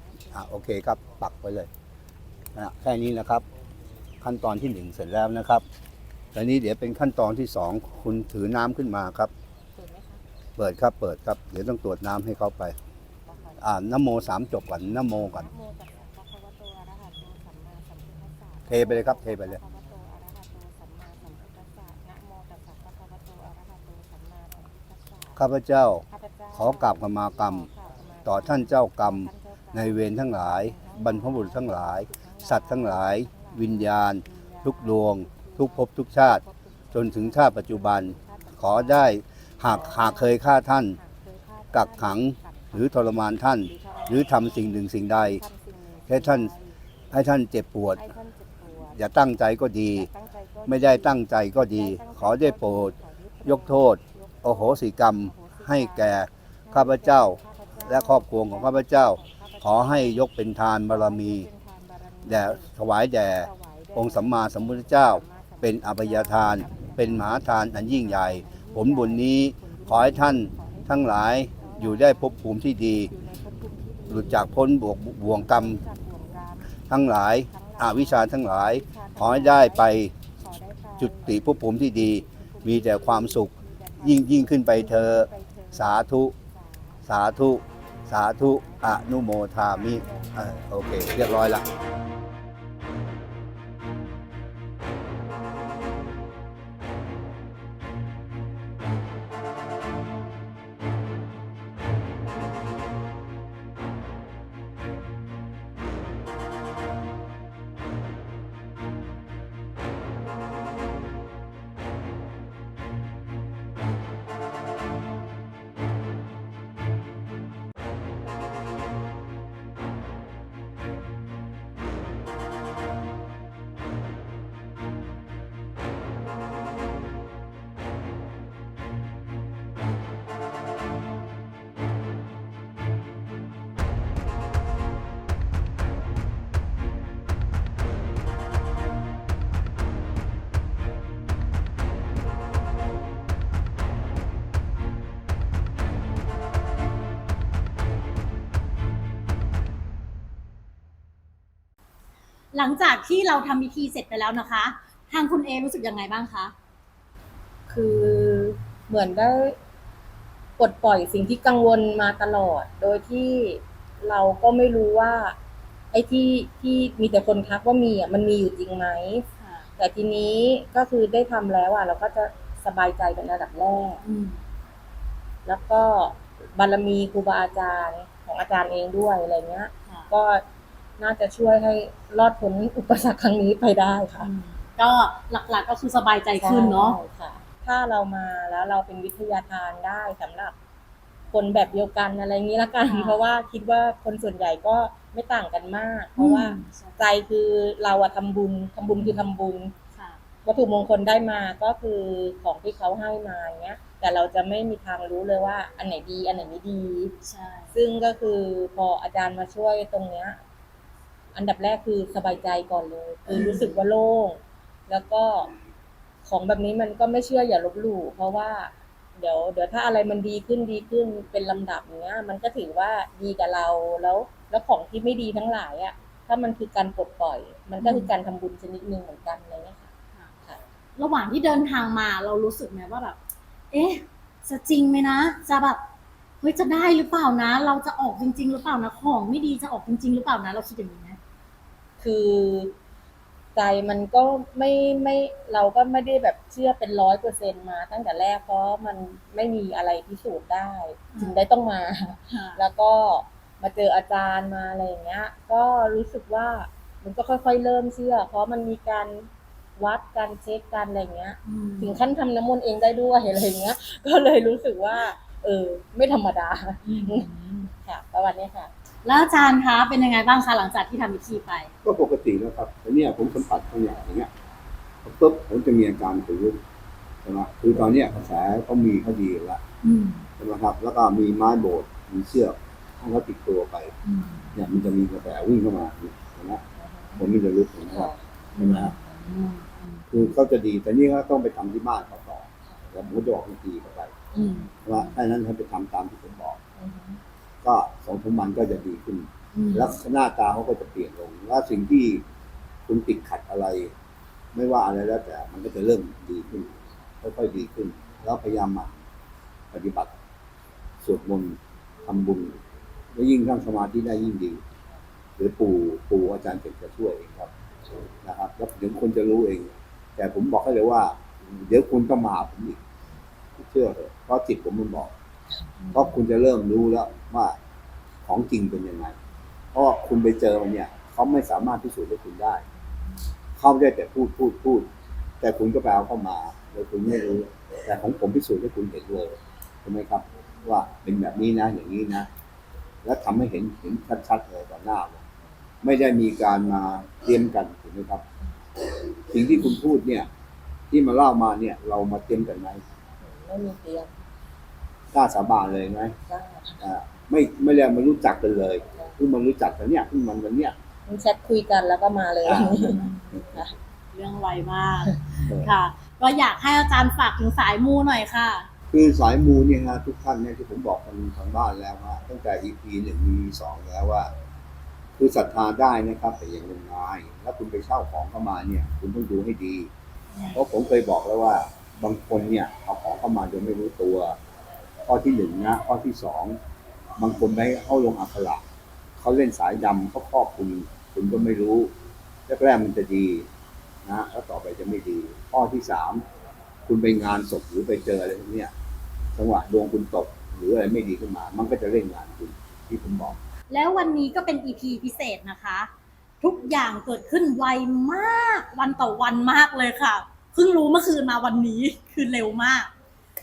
อะโอเคครับปักไปเลยนะแค่นี้นะครับ ขั้นตอนที่หนึ่งเสร็จแล้วนะครับตอนนี้เดี๋ยวเป็นขั้นตอนที่สองคุณถือน้ำขึ้นมาครับเปิดครับเปิดครับเดี๋ยวต้องตรวจน้ำให้เขาไป ขอขออ่านโมสามจบก่อนนโมก่อนเทไปเลยครับเทไปเลยข้าพเจ้า อกราบขมากรรม ต่อท่านเจ้ากรรม ในเวรทั้งหลาย บรรพบุรุษทั้งหลาย สัตว์ทั้งหลาย วิญญาณ ทุกดวง ทุกภพทุกชาติ จนถึงชาติปัจจุบัน ขอได้หากหากเคยฆ่าท่าน กักขังหรือทรมานท่าน หรือทำสิ่งหนึ่งสิ่งใดให้ท่านให้ท่านเจ็บปวดให้ท่านเจ็บปวดอย่าตั้งใจก็ดีตั้งใจก็ไม่ได้ตั้งใจก็ดี ขอได้โปรด ยกโทษ โอโหสิกรรมให้แก่ ข้าพเจ้า และครอบครัวของข้าพเจ้า ขอให้ยกเป็นทานบารมีแด่ถวายแด่องค์สัมมาสัมพุทธเจ้า เป็นอภัยทาน เป็นมหาทานอันยิ่งใหญ่ ผลบุญนี้ขอให้ท่านทั้งหลายอยู่ได้ภพภูมิที่ดี หลุดจากพ้นบวกบ่วงกรรม ทั้งหลายอาวิชชาทั้งหลาย ขอให้ได้ไปจุติภพภูมิที่ดี มีแต่ความสุขยิ่งยิ่งขึ้นไปเธอสาธุ สาธุ สาธุ อนุโมทามิโอเค เรียบร้อยละ หลังจากที่เราทำพิธีเสร็จไปแล้วนะคะ ทางคุณเอรู้สึกยังไงบ้างคะ คือเหมือนได้ปลดปล่อยสิ่งที่กังวลมาตลอด โดยที่เราก็ไม่รู้ว่า ไอ้ที่ที่มีแต่คนทักว่ามีอะมันมีอยู่จริงไหม แต่ทีนี้ก็คือได้ทำแล้วอะเราก็จะสบายใจเป็นระดับแรก อืม แล้วก็บารมีครูบาอาจารย์ของอาจารย์เองด้วยอะไรเงี้ย ค่ะ ก็ น่าจะช่วยให้รอดพ้นอุปสรรคครั้งนี้ไปได้ค่ะอืมก็หลักๆก็คือสบายใจขึ้นเนาะใช่ค่ะ ถ้าเรามาแล้วเราเป็นวิทยาทานได้สำหรับคนแบบเดียวกันอะไรอย่างนี้ละกันค่ะเพราะว่าคิดว่าคนส่วนใหญ่ก็ไม่ต่างกันมาก เพราะว่าอืมใช่ใจคือเราอะทำบุญทำบุญคือทำบุญค่ะวัตถุมงคลได้มาก็คือของที่เขาให้มาอย่างเงี้ย แต่เราจะไม่มีทางรู้เลยว่า อันไหนดี อันไหนไม่ดีใช่ซึ่งก็คือพออาจารย์มาช่วยตรงเนี้ย อันดับแรกคือสบายใจก่อนเลย คือรู้สึกว่าโล่งแล้วก็ของแบบนี้มันก็ไม่เชื่ออย่าลบหลู่เพราะว่าเดี๋ยวเดี๋ยวถ้าอะไรมันดีขึ้นดีขึ้นเป็นลำดับอย่างเงี้ย มันก็ถือว่าดีกับเราแล้ว แล้วของที่ไม่ดีทั้งหลายอะ ถ้ามันคือการปลดปล่อย มันก็คือการทำบุญชนิดหนึ่งเหมือนกันอะไรเงี้ยค่ะค่ะระหว่างที่เดินทางมาเรารู้สึกไหมว่าแบบ เอ๊ะจะจริงไหมนะ จะแบบเฮ้ยจะได้หรือเปล่านะ เราจะออกจริง ๆ หรือเปล่านะ ของไม่ดีจะออกจริง ๆ หรือเปล่านะ เราคิดอย่างนี้ไหม คือใจมันก็ไม่ไม่เราก็ไม่ได้แบบเชื่อเป็นร้อยเปอร์เซ็นมา ตั้งแต่แรกเพราะมันไม่มีอะไรพิสูจน์ได้จึงได้ต้องมา แล้วก็มาเจออาจารย์มาอะไรอย่างเงี้ย ก็รู้สึกว่ามันก็ค่อยๆเริ่มเชื่อ เพราะมันมีการวัดการเช็คการอะไรอย่างเงี้ย ถึงขั้นทำน้ำมนต์เองได้ด้วยอะไรอย่างเงี้ย ก็เลยรู้สึกว่า เออ ไม่ธรรมดาค่ะประมาณนี้ค่ะ แล้วอาจารย์คะเป็นยังไงบ้างคะหลังจากที่ทำพิธีไป ก็ปกติแล้วครับแต่เนี่ยผมสัมผัสบางอย่างอย่างเงี้ยปุ๊บผมจะมีอาการตื่นใช่ไหมคือตอนเนี้ยกระแสเขามีเขาดีอยู่แล้วอืมใช่ไหมครับ แล้วก็มีไม้โบดมีเชือกให้เขาติดตัวไปอืมเนี่ยมันจะมีกระแสวิ่งเข้ามาเห็นไหมผมมีจะรู้เห็นไหมครับใช่ไหมครับอืมอืมคือเขาจะดีแต่นี่เขาต้องไปทำที่บ้านเขาต่อแล้วผมก็จะบอกวิธีเขาไปอืม ว่าถ้านั้นเขาไปทำตามที่ผมบอกอือฮึ ก็สองสามวันก็จะดีขึ้นอืมแล้วหน้าตาเขาก็จะเปลี่ยนลงว่าสิ่งที่คุณติดขัดอะไร ไม่ว่าอะไรแล้วแต่ มันก็จะเริ่มดีขึ้นค่อยๆดีขึ้น แล้วพยายามหมั่นปฏิบัติสวดมนต์ทำบุญแล้วยิ่งนั่งสมาธิได้ยิ่งดี หรือปู่ปู่อาจารย์เก่งจะช่วยเองครับนะครับแล้วเดี๋ยวคนจะรู้เอง แต่ผมบอกให้เลยว่า เดี๋ยวคุณต้องมาหาผมอีกเชื่อเถอะเพราะจิตผมมันบอก เพราะคุณจะเริ่มรู้แล้วว่าของจริงเป็นยังไง เพราะคุณไปเจอมันเนี่ยเขาไม่สามารถพิสูจน์ให้คุณได้ เขาได้แต่พูดพูดพูด แต่คุณก็ไปเอาเข้ามาโดยคุณไม่รู้ แต่ของผมพิสูจน์ให้คุณเห็นเลยใช่ไหมครับ ว่าเป็นแบบนี้นะอย่างนี้นะ แล้วทำให้เห็นเห็นชัดๆเลยต่อหน้าเลยไม่ได้มีการมาเตรียมกันถูกไหมครับ สิ่งที่คุณพูดเนี่ย ที่มาเล่ามาเนี่ย เรามาเตรียมกันไหมไม่มีเตรียม กล้าสาบานเลยไหมได้อ่าไม่ไม่ได้มารู้จักกันเลยเพิ่งมารู้จักกันเนี่ยเพิ่งมันวันเนี้ยมันแชทคุยกันแล้วก็มาเลย อ่า เรื่องไวมากเออ ค่ะ ก็อยากให้อาจารย์ฝากถึงสายมูหน่อยค่ะ คือสายมูเนี่ยฮะทุกท่านเนี่ยที่ผมบอกกันทางบ้านแล้วฮะตั้งแต่ EP หนึ่ง EP สองแล้วว่า คือศรัทธาได้นะครับ แต่อย่างงมงายแล้วคุณไปเช่าของเข้ามาเนี่ย คุณต้องดูให้ดี เพราะผมเคยบอกแล้วว่า บางคนเนี่ยเอาของเข้ามาโดยไม่รู้ตัว ข้อที่หนึ่งนะ ข้อที่สองบางคนไปเข้าลงอัคระเขาเล่นสายดำเขาครอบคุณคุณก็ไม่รู้แรกๆมันจะดีนะแล้วต่อไปจะไม่ดี ข้อที่สามคุณไปงานศพหรือไปเจออะไรพวกนี้จังหวะดวงคุณตกหรืออะไรไม่ดีขึ้นมา มันก็จะเล่นงานคุณที่ผมบอก แล้ววันนี้ก็เป็น EP พิเศษนะคะ ทุกอย่างเกิดขึ้นไวมาก วันต่อวันมากเลยค่ะเพิ่งรู้เมื่อคืนมาวันนี้คือเร็วมาก